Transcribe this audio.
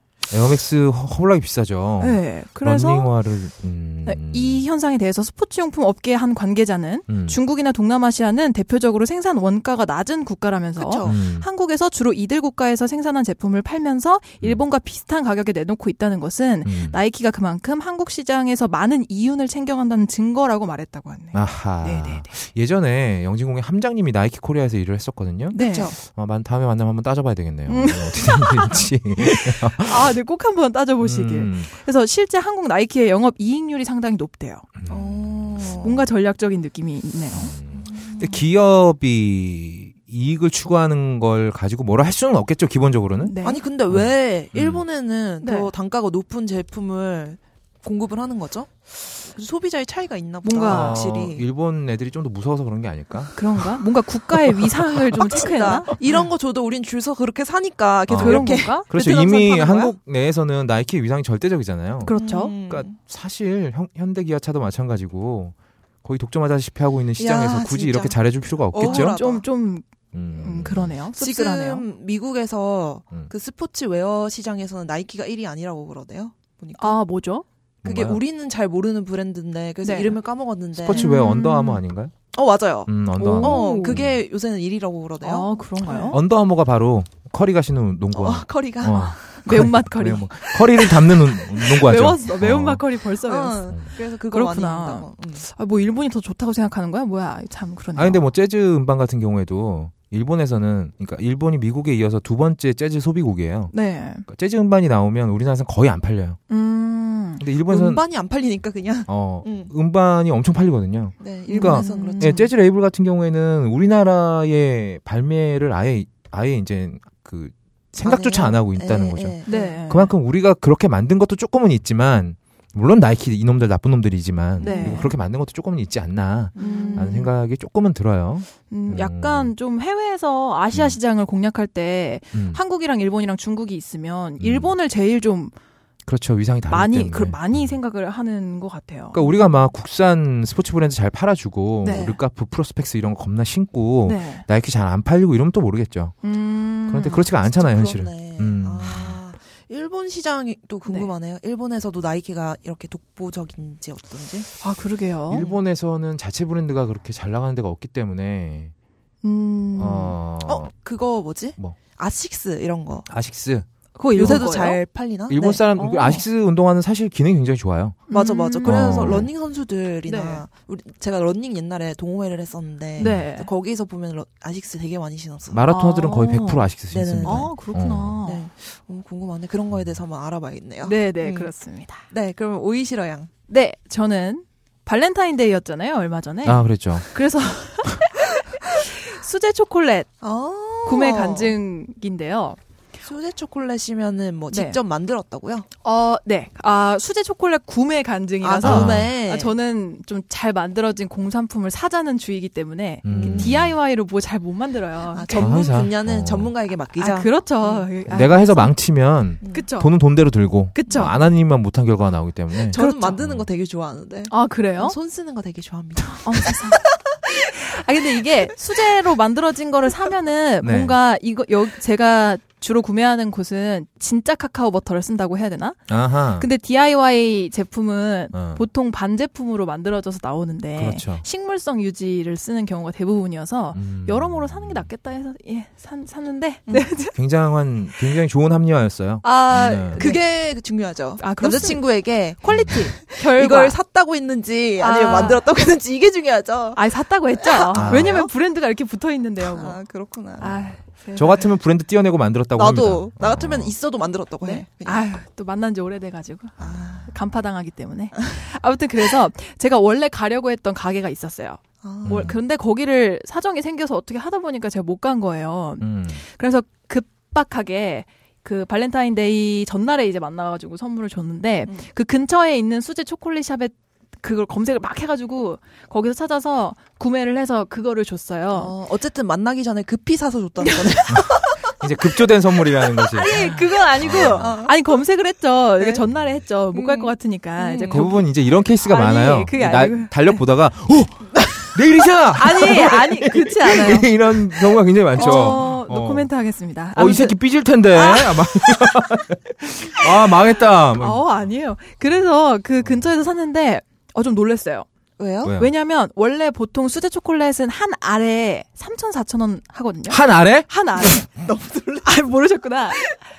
에어맥스 허- 허블락이 비싸죠. 네. 그래서 네, 런닝화를 어. 음, 이 현상에 대해서 스포츠용품 업계 한 관계자는 음, 중국이나 동남아시아는 대표적으로 생산 원가가 낮은 국가라면서 그쵸. 음, 한국에서 주로 이들 국가에서 생산한 제품을 팔면서 일본과 비슷한 가격에 내놓고 있다는 것은 음. 나이키가 그만큼 한국 시장에서 많은 이윤을 챙겨간다는 증거라고 말했다고 하네요. 아하. 네네네. 예전에 영진공의 함장님이 나이키 코리아에서 일을 했었거든요. 네. 그쵸. 아, 만- 다음에 만나면 한번 따져봐야 되겠네요. 뭐 음. 어떻게 됐는지. 아, 네, 꼭 한번 따져보시길. 음, 그래서 실제 한국 나이키의 영업 이익률이 상당히 높대요. 어. 음. 뭔가 전략적인 느낌이 있네요. 근데 기업이 이익을 추구하는 걸 가지고 뭐라 할 수는 없겠죠, 기본적으로는. 네. 아니 근데 왜 음. 일본에는 네. 더 단가가 높은 제품을 공급을 하는 거죠? 소비자의 차이가 있나 보다. 뭔가 어, 확실히 일본 애들이 좀 더 무서워서 그런 게 아닐까? 그런가? 아, 뭔가 국가의 위상을 좀 체크했나? 이런 거 줘도 우린 줄 서 그렇게 사니까 계속 아. 그런 이렇게 건가? 음. 그렇죠. 베트남 이미 산 파는 거야? 한국 내에서는 나이키의 위상이 절대적이잖아요. 그렇죠. 음. 그러니까 사실 형- 현대 기아차도 마찬가지고 거의 독점하다시피 하고 있는 시장에서 야, 굳이 진짜. 이렇게 잘해줄 필요가 없겠죠. 어허라. 좀, 좀, 음. 음, 그러네요. 씁쓸하네요. 음. 지금 미국에서 음. 그 스포츠 웨어 시장에서는 나이키가 1위 아니라고 그러대요. 보니까 아, 뭐죠? 그게 뭔가요? 우리는 잘 모르는 브랜드인데 그래서 네. 이름을 까먹었는데 스포츠웨어 음. 언더아머 아닌가요? 어 맞아요. 음, 오. 언더아머. 어 그게 요새는 1위라고 그러대요. 아, 그런가요? 언더아머가 바로 커리가 신은 농구화. 어, 커리가 어. 매운맛 커리. 매운맛. 커리를 담는 농- 농구화죠. 매웠어. 어. 매운맛 커리 벌써 어, 매웠어. 음. 그래서 그걸 많이 그렇구나. 한다고. 음. 아, 뭐 일본이 더 좋다고 생각하는 거야? 뭐야? 참 그러네요. 아 근데 뭐 재즈 음반 같은 경우에도 일본에서는 그러니까 일본이 미국에 이어서 두 번째 재즈 음. 소비국이에요. 네. 그러니까 재즈 음반이 나오면 우리나라에서는 거의 안 팔려요. 음. 근데 일본에서는 음반이 안 팔리니까 그냥. 어 음. 음반이 엄청 팔리거든요. 네, 그러니까, 일본에서는 그렇죠. 음. 예, 재즈 레이블 같은 경우에는 우리나라의 발매를 아예 아예 이제 그 생각조차 안 하고 뭐 있다는 예, 거죠. 네. 그만큼 우리가 그렇게 만든 것도 조금은 있지만 물론 나이키 이놈들 나쁜 놈들이지만 네. 그리고 그렇게 만든 것도 조금은 있지 않나 음. 라는 생각이 조금은 들어요. 음, 음. 약간 좀 해외에서 아시아 음. 시장을 공략할 때 음, 한국이랑 일본이랑 중국이 있으면 일본을 제일 좀 그렇죠 위상이 다르기 많이 때문에. 음. 그, 많이 생각을 하는 것 같아요. 그러니까 우리가 막 국산 스포츠 브랜드 잘 팔아주고 네. 뭐 르카프 프로스펙스 이런 거 겁나 신고 네. 나이키 잘 안 팔리고 이러면 또 모르겠죠. 음. 뭐 그렇죠. 그런데 그렇지가 않잖아요 현실은. 그렇네. 음. 아, 일본 시장이 또 궁금하네요. 일본에서도 나이키가 이렇게 독보적인지 어떤지. 아 그러게요. 일본에서는 자체 브랜드가 그렇게 잘 나가는 데가 없기 때문에 음. 어, 어, 그거 뭐지? 뭐? 아식스 이런 거. 아식스 그거 일본 요새도 거예요? 잘 팔리나? 일본 네. 사람 어. 아식스 운동화는 사실 기능이 굉장히 좋아요. 맞아 맞아. 음. 그래서 어. 러닝 선수들이나 우리 제가 러닝 옛날에 동호회를 했었는데 네. 거기서 보면 러- 아식스 되게 많이 신었어요. 마라토너들은 아. 거의 100% 아식스 네네. 신습니다. 아 어. 그렇구나. 네. 너무 궁금한데 그런 거에 대해서 한번 알아봐야겠네요. 네, 네, 네, 음. 그렇습니다. 그럼 오이시러 양. 네, 저는 발렌타인데이였잖아요, 얼마 전에. 아 그랬죠. 그래서 수제 초콜릿 아~ 구매 간증인데요. 수제 초콜릿이면은 뭐 네. 직접 만들었다고요? 어, 네. 아, 수제 초콜릿 구매 간증이라서 아, 구매. 아, 저는 좀 잘 만들어진 공산품을 사자는 주의이기 때문에 음. DIY로 뭐 잘 못 만들어요. 아, 아, 전문 아, 음. 분야는 어. 전문가에게 맡기자. 그렇죠. 그렇죠. 아, 내가 아. 해서 망치면 음. 그쵸. 돈은 돈대로 들고 그쵸. 안 하는 일만 못한 결과가 나오기 때문에 저는 그렇죠. 만드는 거 되게 좋아하는데. 아, 그래요? 어, 손 쓰는 거 되게 좋아합니다. 어, 세상에. 아, 근데 이게 수제로 만들어진 거를 사면은 네. 뭔가 이거, 여, 제가 주로 구매하는 곳은 진짜 카카오 버터를 쓴다고 해야 되나? 아하. 근데 DIY 제품은 어. 보통 네. 반제품으로 만들어져서 나오는데 그렇죠. 식물성 유지를 쓰는 경우가 대부분이어서 음. 여러모로 사는 게 낫겠다 해서 예, 산, 샀는데 음. 네. 굉장한 굉장히 좋은 합리화였어요. 아, 네. 그게 중요하죠. 아, 그렇습니다. 남자친구에게 퀄리티 결과 이걸 샀다고 했는지 아니면 아. 만들었다고 했는지 이게 중요하죠. 아 샀다고 했죠. 아. 왜냐면 브랜드가 이렇게 붙어 있는데요. 뭐. 아, 그렇구나. 아, 저 같으면 브랜드 띄어내고 만들었다고 나도 합니다. 나 같으면 어. 있어도 만들었다고 해. 네, 그냥. 네. 아유, 또 만난 지 오래돼가지고 아. 간파당하기 때문에 아무튼 그래서 제가 원래 가려고 했던 가게가 있었어요. 아. 음. 월- 근데 거기를 사정이 생겨서 어떻게 하다 보니까 제가 못 간 거예요. 음. 그래서 급박하게 그 발렌타인데이 전날에 이제 만나가지고 선물을 줬는데 음. 그 근처에 있는 수제 초콜릿 샵에 그걸 검색을 막 해가지고 거기서 찾아서 구매를 해서 그거를 줬어요. 어, 어쨌든 만나기 전에 급히 사서 줬다는 거네. 이제 급조된 선물이라는 거지. 아니 그건 아니고 어. 아니 검색을 했죠. 이게 네. 전날에 했죠. 못 갈 것 음. 같으니까 음. 이제 거- 대부분 이제 이런 케이스가 아니, 많아요. 그게 나- 아니고요. 달력 보다가 오 내일이잖아. 그 아니 아니 그렇지 않아요. 이런 경우가 굉장히 많죠. 어, 노코멘트 하겠습니다. 어, 이 아무튼- 새끼 삐질 텐데. 아, 막- 아, 망했다. 막. 어, 아니에요. 그래서 그 근처에서 샀는데 어, 좀 놀랐어요. 왜요? 어. 왜요? 왜냐면 원래 보통 수제 초콜릿은 한 알에 3,400원 하거든요. 한 알에? 한 알에. 너무 놀라. 아, 모르셨구나.